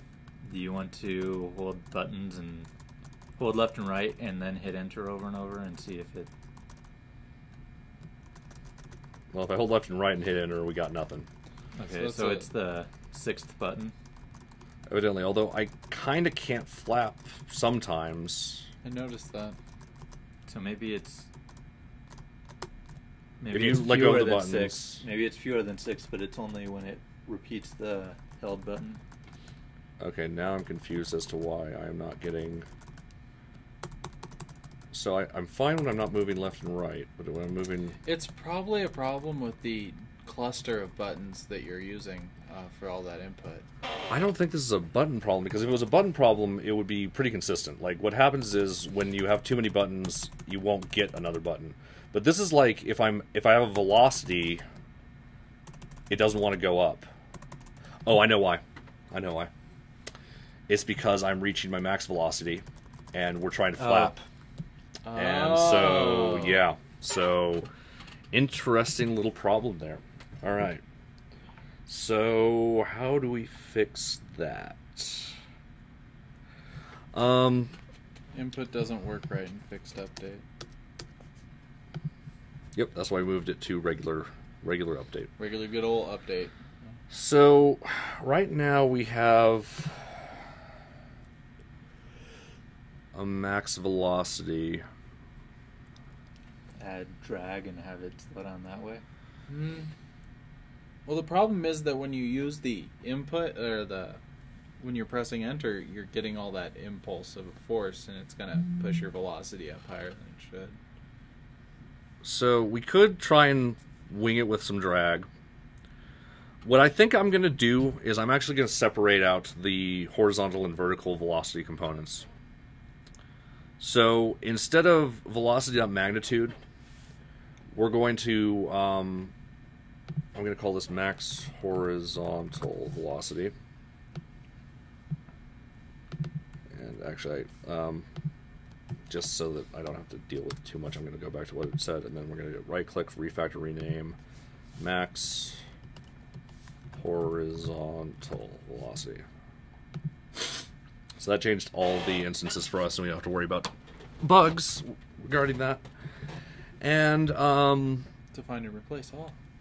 Do you want to hold buttons and hold left and right and then hit enter over and over and see if it. Well, if I hold left and right and hit enter, we got nothing. Okay, it's so it's the sixth button. Evidently, although I kind of can't flap sometimes. I noticed that. So maybe it's. If you let go of fewer the than buttons- Six. Maybe it's fewer than six, but it's only when it repeats the held button. Okay, now I'm confused as to why I am not getting. So I, I'm fine when I'm not moving left and right, but when I'm moving, It's probably a problem with the cluster of buttons that you're using uh, for all that input. I don't think this is a button problem because if it was a button problem, it would be pretty consistent. Like what happens is when you have too many buttons, you won't get another button. But this is like if I'm if I have a velocity, it doesn't want to go up. Oh, I know why. I know why. It's because I'm reaching my max velocity, and we're trying to flap. And so, Oh. yeah. So, interesting little problem there. All right. So, how do we fix that? Um, Input doesn't work right in fixed update. yep, that's why I moved it to regular regular update. Regular good old update. So, right now we have a max velocity. Add drag and have it slow down that way. Hmm. Well, the problem is that when you use the input or the when you're pressing enter, you're getting all that impulse of force, and it's gonna push your velocity up higher than it should. So we could try and wing it with some drag. What I think I'm going to do is I'm actually going to separate out the horizontal and vertical velocity components. So instead of velocity dot magnitude, we're going to um, I'm going to call this max horizontal velocity. And actually, um, just so that I don't have to deal with too much, I'm going to go back to what it said, and then we're going to right click, refactor, rename, max horizontal velocity. So that changed all the instances for us, and we don't have to worry about bugs regarding that. And um, To find and replace all.